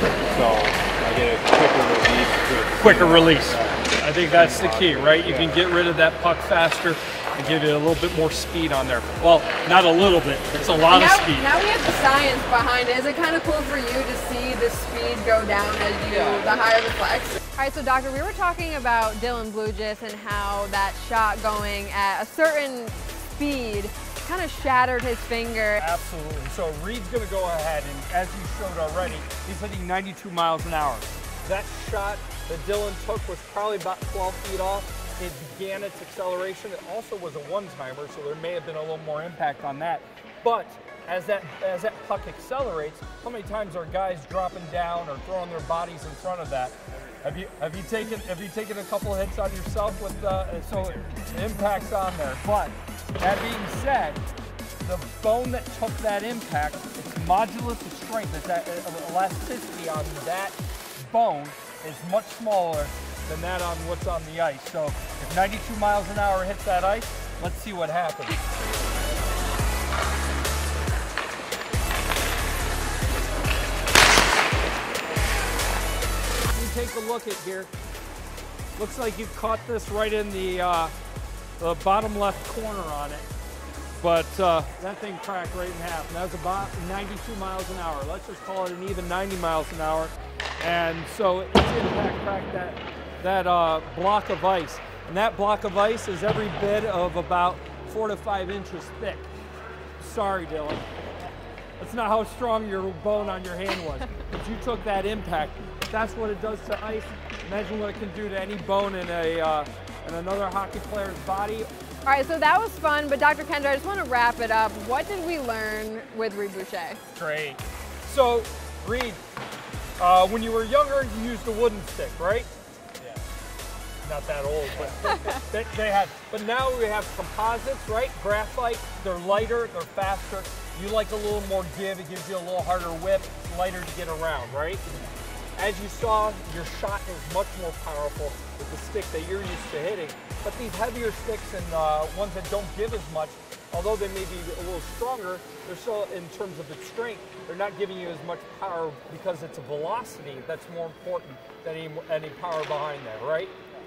So I get a quicker release. quicker release. I think that's the key, right? You can get rid of that puck faster. And give you a little bit more speed on there. Well, not a little bit, it's a lot now, of speed. now we have the science behind it. Is it kind of cool for you to see the speed go down as you, Yeah. the higher the flex? All right, so doctor, we were talking about Dylan Blujus and how that shot going at a certain speed kind of shattered his finger. Absolutely. So Reid's going to go ahead, and as you showed already, he's hitting 92 miles an hour. That shot that Dylan took was probably about 12 feet off. It began its acceleration. It also was a one-timer, so there may have been a little more impact on that. But as that as that puck accelerates, how many times are guys dropping down or throwing their bodies in front of that? Have you have you taken have you taken a couple hits on yourself with uh, so impact's on there? But that being said, the bone that took that impact, its modulus of strength, its uh, elasticity on that bone is much smaller than that on what's on the ice. So if 92 miles an hour hits that ice, let's see what happens. You take a look at here. Looks like you caught this right in the, uh, the bottom left corner on it. But uh, that thing cracked right in half. And that was about 92 miles an hour. Let's just call it an even 90 miles an hour. And so its impact cracked that, that uh, block of ice. And that block of ice is every bit of about four to five inches thick. Sorry, Dylan. That's not how strong your bone on your hand was. but you took that impact. That's what it does to ice. Imagine what it can do to any bone in a uh, in another hockey player's body. All right, so that was fun, but Dr. Kendra, I just want to wrap it up. What did we learn with Reid Boucher? Great. So, Reid, uh, when you were younger, you used a wooden stick, right? Yeah. Not that old, but they, they had. But now we have composites, right? Graphite. They're lighter. They're faster. You like a little more give. It gives you a little harder whip. It's lighter to get around, right? As you saw, your shot is much more powerful with the stick that you're used to hitting. But these heavier sticks and uh, ones that don't give as much, although they may be a little stronger, they're still, in terms of its strength, they're not giving you as much power because it's a velocity that's more important than any, any power behind that, right?